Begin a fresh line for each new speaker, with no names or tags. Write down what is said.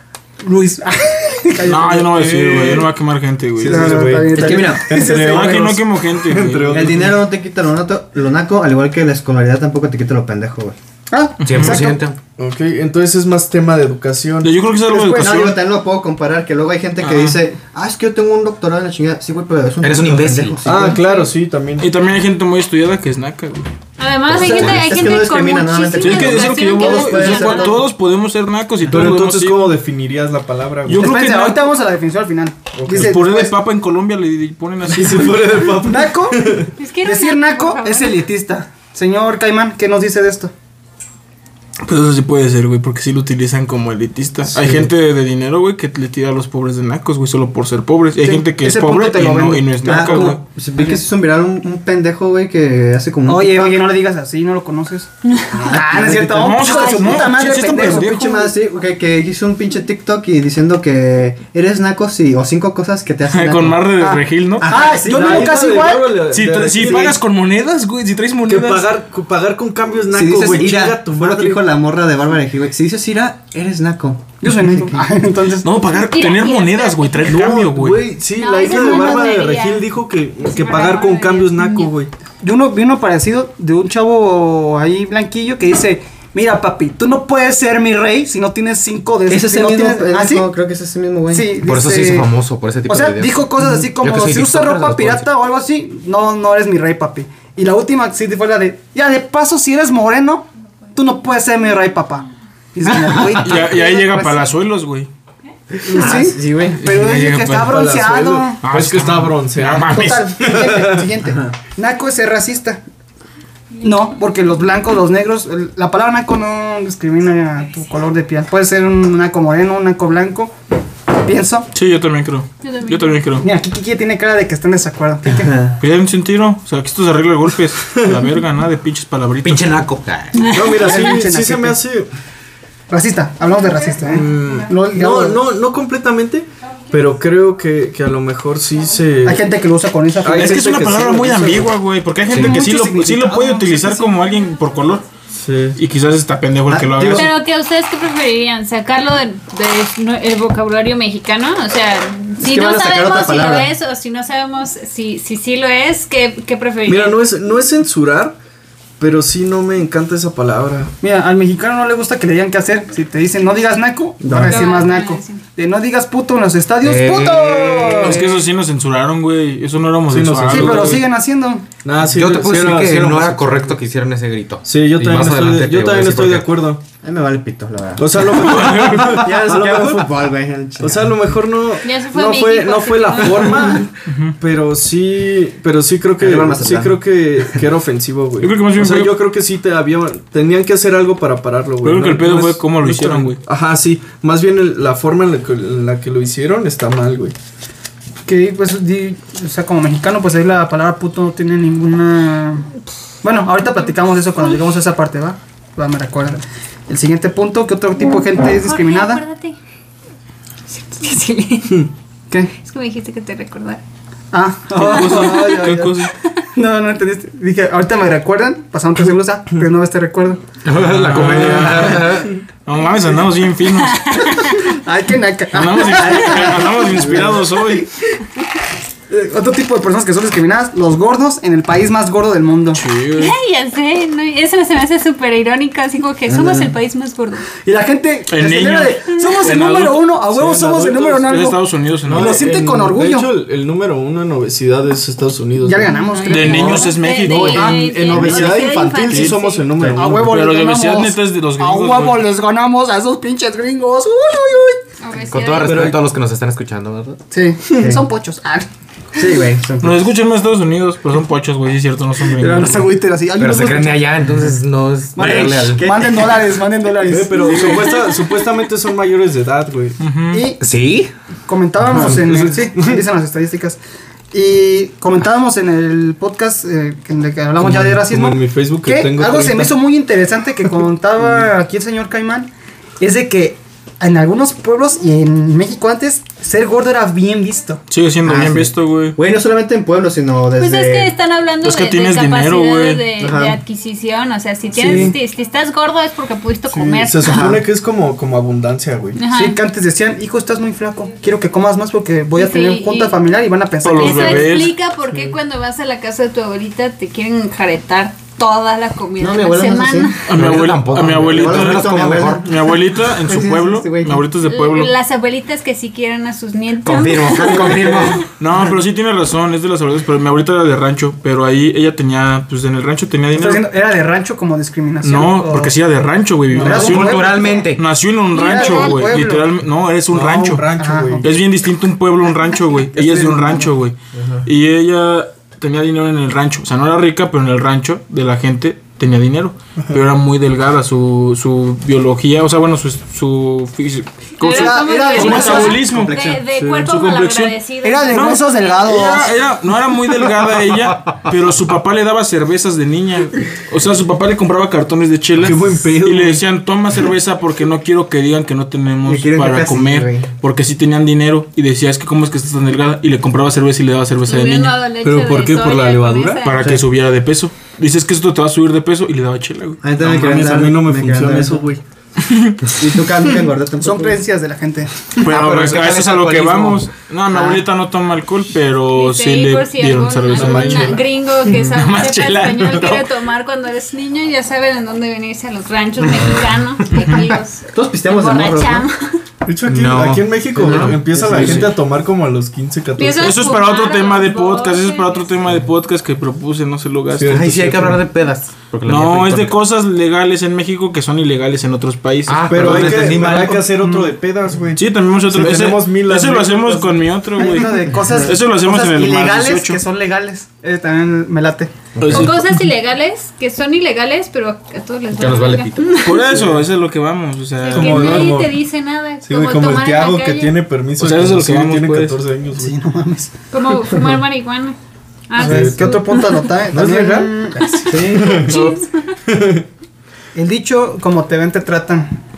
Luis.
No, yo no voy a decir, güey. Yo no voy a quemar gente, güey.
Sí,
No, no,
ese güey.
está bien,
Es
está
que
bien.
mira,
Ese
entre
güey,
No, aquí ah, no
güey.
quemo gente,
Entre
güey.
otros.
El dinero no te quita lo, nato, lo naco, al igual que la escolaridad tampoco te quita lo pendejo, güey.
Ah,
100%.
Ok, entonces es más tema de educación.
Yo creo que es algo de
Después,
Pues, No,
educación.
yo también lo puedo comparar, que luego hay gente que dice, ah, es que yo tengo un doctorado en la chingada. Sí, güey, pero es un
Eres un
puto
imbécil.
sí,
Ah,
güey.
claro, sí, también.
Y también hay gente muy estudiada que es naca, güey.
Además, hay
O sea,
gente, hay
es que
gente
no
con
discrimina,
muchísima
normalmente.
Sí, es que es lo
educación
que yo
que
voy.
no
puedes
es
funciona.
que
ser naco.
Todos podemos ser nacos y todos
Pero
podemos
entonces,
ir.
¿cómo definirías la palabra, güey?
Yo creo que
Espérense,
no.
ahorita vamos a la definición al final.
El puré de
después,
papa en Colombia le ponen así.
Y si fuera de papa.
naco,
Es que era
decir
naco,
naco
por
es
favor.
elitista. Señor Caimán, ¿qué nos dice de esto?
Pues eso sí puede ser, güey, porque sí lo utilizan como elitista. Hay gente de, de dinero, güey, que le tira a los pobres de nacos, güey, solo por ser pobres. Y hay
Sí,
gente que es
ese punto
pobre
te
y
lo
no,
vendo.
y no es
Ah,
naco, güey.
como, se ve que se hizo viral un, un pendejo, güey, que hace como un
Oye,
TikTok.
oye, no le digas así, no lo conoces. Ah, no es cierto.
No,
hijo de
sí,
su
no,
puta
sí,
madre,
sí está
pendejo.
pendejo.
pinche madre, sí, que, que hizo un pinche TikTok y diciendo que eres naco si, o cinco cosas que te hacen naco.
Con mar de
Ah.
regil, ¿no?
Ah, yo
La
vivo
ida
casi
de
igual.
Laura le-
si
de
tra-
la-
si
sí,
pagas con monedas, güey, si traes
Que
monedas.
pagar, cu- pagar con cambios
Si
naco,
dices
güey.
ira,
Chinga tu
fue lo que
madre.
dijo la morra de Bárbara de Regil, güey. Si dices ira, eres naco.
Yo soy negro. Ah, Entonces,
No, pagar,
Mira,
tener
mira,
monedas, güey, traer
No,
cambio, güey.
güey. Sí,
No,
la
esa
hija
es
de
una
Bárbara de
tontería.
Regil dijo que, que
una
pagar con
barbaridad.
cambios naco, güey.
yo uno, vi uno parecido de un chavo ahí blanquillo que dice: Mira, papi, tú no puedes ser mi rey si no tienes cinco de
Es
si
ese
no
mismo,
tienes-
es
¿Ah, sí?
mismo- creo que es ese mismo güey.
Sí,
Por eso se
dice-
hizo famoso, por ese tipo
O sea,
de videos.
dijo cosas así como,
Yo que soy
si usas
TikToker,
ropa
los puedo
pirata o algo así, no, no eres mi rey, papi. Y la última sí fue la de, ya de paso, si eres moreno, tú no puedes ser mi rey, papá. Y, es como, güey,
Y, a- y ahí
no
llega
puedes-
Pues
Palazuelos, güey.
Ah,
Sí,
sí, güey.
pero
Ya
es
llega
que está
pues, para-
bronceado.
Ah,
es que está bronceado.
No mames.
Total, siguiente, siguiente. Naco es ser racista. No, porque los blancos, los negros, el- la palabra naco no discrimina a tu color de piel. Puede ser un naco moreno, un naco blanco. Pienso.
Sí, yo también creo.
Yo también.
Yo también creo.
Mira, aquí Kiki tiene cara de que está en desacuerdo. Kiki.
Pues ya dense un tiro. O sea, aquí esto se arregla a golpes. La verga, nada de pinches palabritas.
Pinche naco.
No, mira, sí,
Pinche
sí se
naquete.
me hace.
Racista, hablamos de racista, ¿eh? No,
Mm. No, no, no completamente, pero creo que, que a lo mejor sí se.
Hay gente que lo usa con esa
Hay
es que es
gente
una
que sí
palabra
lo
muy
dice,
ambigua, güey. Porque hay gente
Sí.
que sí lo,
Mucho
sí lo puede
significado,
utilizar como alguien por color.
Sí.
Y quizás está pendejo el que lo haga.
Pero que ustedes qué preferirían, sacarlo del de, no- el vocabulario mexicano, o sea, si
que van
no
a sacar
sabemos
otra
si lo
palabra.
es o si no sabemos si si sí lo es, ¿qué, qué preferirían?
Mira, no es, no es censurar, pero sí no me encanta esa palabra.
Mira, al mexicano no le gusta que le digan qué hacer. Si te dicen no digas naco, van a decir
No,
más
no,
naco.
sí.
De no digas puto en los estadios,
Eh.
puto.
Es que eso sí nos censuraron, güey. Eso no era
Sí,
homosexual.
nos
Sí, pero
güey.
siguen haciendo.
Nah, sí,
Ah, yo te
sí
puedo decir
era- sí
que
era
no era
homosexual.
correcto que hicieran ese grito.
Sí, yo
Y
también
más
estoy,
adelante
de,
te
yo
voy a
también
decir
estoy
por
de
qué.
acuerdo.
A mí me vale pito, la verdad.
O sea, a lo mejor.
Ya
a
se
lo
quedó
mejor-
fútbol, güey. el
O sea, a lo mejor no,
Ya se fue
no
mi
fue,
equipo,
no fue la
así que-
forma, pero sí, pero sí creo que
Arriba Mazatlán.
sí creo que, que era ofensivo, güey.
Yo creo que más bien
o sea,
fue-
yo creo que sí te había, tenían que hacer algo para pararlo, güey.
Yo creo que el pedo fue
es-
cómo lo
es
hicieron,
tan-
güey.
Ajá, sí. Más bien el- la forma en la, que, en la que lo hicieron está mal, güey.
Que pues, di- o sea, como mexicano, pues ahí la palabra puto no tiene ninguna. Bueno, ahorita platicamos de eso cuando lleguemos a esa parte, ¿va? Va, me recuerda. El siguiente punto, ¿qué otro tipo de gente es
Jorge,
discriminada?
acuérdate. Sí,
¿Qué?
es que me dijiste que te recordara.
Ah,
¿Qué cosa?
ay, ay,
¿Qué
ay.
cosa?
No, no entendiste. Dije, ahorita me recuerdan, pasaron tres segundos, ah, pero no ves te recuerdo.
la comedia.
No mames, andamos bien finos.
Ay, qué naca.
Andamos, ins- andamos inspirados hoy.
Eh, Otro tipo de personas que son discriminadas, los gordos en el país más gordo del mundo.
Ay, ya sé, no, eso se me hace súper irónico, así como que somos el país más gordo.
Y la gente
El
se
niño.
celebra de, somos el
En
número
adulto-
uno, a huevo
en
somos el
adultos,
número en
Es
algo.
Estados Unidos, ¿no?
No, lo siente
En-
con
De
orgullo.
hecho, el, el número uno en obesidad es Estados Unidos.
Ya
güey.
ganamos,
Ay,
creo.
de niños Pues es
de-
México.
de-
Ah,
de-
en
de-
obesidad
de-
infantil sí somos el número
A
uno.
huevo
Pero
les
la obesidad
ganamos.
neta es de los
A
gringos,
huevo
güey.
les ganamos a esos pinches gringos. Uy, uy, uy.
Obesidad.
Con todo respeto a los que nos están escuchando, ¿verdad?
Sí, son pochos. Ah,
Sí, güey. son-
Nos escuchan más Estados Unidos, pero son pochos, güey. sí Es cierto, no son
pero no
gringos.
se agüiten así. ay,
Pero
no
se
los-
creen allá, entonces no es pegarle al-
Manden dólares, manden
Eh,
dólares.
pero supuesta- supuestamente son mayores de edad, güey.
Y
Sí.
comentábamos en el, sí, dicen las estadísticas. Y comentábamos en el podcast eh, que- en el que hablamos ya de racismo.
como en mi Facebook que
que
tengo
algo se
30.
me hizo muy interesante que contaba aquí el señor Caimán. Es de que en algunos pueblos y en México antes, ser gordo era bien visto.
Sigue siendo
Ah,
bien
sí.
visto, güey.
Güey, no solamente en pueblos, sino desde.
Pues es que están hablando
Pues que
de, de
tienes
capacidad
dinero, güey.
de,
Ajá.
de adquisición. O sea, si tienes, si, si estás gordo es porque pudiste
Sí,
comer.
se supone que es como, como abundancia, güey.
Ajá.
Sí, que antes decían, hijo, estás muy flaco, quiero que comas más porque voy a
Sí,
tener
y-
junta familiar y van a pensar
Por
que
los
Eso
bebés.
explica por qué cuando vas a la casa de tu abuelita te quieren jaretar toda la comida
No,
de
mi
la
abuela no es así.
semana.
A mi,
Ahorita
abuela,
tampoco,
a mi
güey.
abuelita,
Ahorita
Ahorita mi abuela.
mi abuelita en su
Sí, sí,
pueblo,
sí, güey.
mi abuelita es de pueblo.
Las abuelitas que sí quieren a sus nietos.
Confirmo, confirmo.
No, pero sí tiene razón, es de las abuelitas, pero mi abuelita era de rancho, pero ahí ella tenía, pues en el rancho tenía
¿Estás
dinero.
diciendo, era de rancho como discriminación.
No,
o-
porque sí era de rancho, güey.
No,
nació, en-
Culturalmente.
nació en un
Era
rancho,
del
güey.
pueblo.
Literalmente, no, es un
No,
rancho.
Un rancho,
Ajá,
güey.
ok.
Es bien distinto un pueblo a un rancho, güey. Ella es de un rancho, güey. Y ella tenía dinero en el rancho. O sea, no era rica, pero en el rancho de la gente tenía dinero. Pero era muy delgada su, su biología, o sea, bueno, su... su físico- ¿cómo se-
Era- era de
su
gruesos.
metabolismo.
De, de
Sí,
cuerpo
su complexión.
malagradecido.
Era de
No,
huesos delgados.
Ella, ella- no era muy delgada ella, pero su papá le daba cervezas de niña. O sea, su papá le compraba cartones de chela.
Qué buen pedo,
Y le
güey.
decían, toma cerveza porque no quiero que digan que no tenemos
Me quieren
para
ver así,
comer.
güey.
Porque sí tenían dinero. Y decía, es que cómo es que estás tan delgada. Y le compraba cerveza y le daba cerveza de niña.
¿Pero por qué? ¿Por la levadura?
Para que subiera de peso. Dices que esto te va a subir de peso y le daba chela, güey.
A mí también me
No
querían
mames,
dar-
a mí no me
querían
funciona
dar
eso, güey.
Y tú Carl, nunca engordaste tampoco.
Son creencias de la gente.
Pero,
Ah, pero
a
eso
eso es a lo que
alcoholismo.
vamos. No, mi
Ah.
abuelita no toma alcohol, pero
Dice
sí
ahí
le
por si
dieron
algún-
cerveza
algún
manchela.
gringo que sabe
Una
sepa
manchela,
español
no.
quiere tomar cuando eres niño ya saben en dónde venirse a los ranchos mexicanos que aquí los
Todos pisteamos de morros, ¿no?
emborrachamos.
De hecho, aquí,
No.
aquí en México
No.
empieza la
Sí, sí.
gente a tomar como a los 15, 14.
Empieza-
Eso es para otro
Fumar,
tema de
los
podcast. Eso es para otro
botes.
tema de podcast que propuse, no se lo gasten.
Ay, sí, hay que hablar de pedas. porque la
No,
mía
es de
alcohólica.
cosas legales en México que son ilegales en otros países.
Ah,
Pero
perdón,
hay
les
que,
entendí mal.
hay que hacer otro de pedas, güey.
Sí, también es otro.
Sí,
ese,
tenemos mil
ese lo hacemos
anécdotas.
con mi otro,
Hay
güey.
uno de cosas,
Eso lo hacemos
cosas
en el más
ilegales
18.
que son legales. Ese también me late.
O
Pues
Así.
cosas ilegales que son ilegales, pero a todos les
Que nos vale
verga.
pito.
Por eso, eso es lo que vamos. O sea,
Que
Como-
nadie
como-
te dice nada.
Sí, güey, como el
tomar en la
Tiago que
calle,
tiene permiso
O sea,
de
eso es lo que
conducir y
vamos,
tiene
pues.
14 años, güey.
Sí, no mames.
Como fumar marihuana. Ah,
Sí,
sí,
¿Qué otro punto anotar?
¿No es
Eh, También,
legal?
Sí.
El dicho, como te ven, te tratan.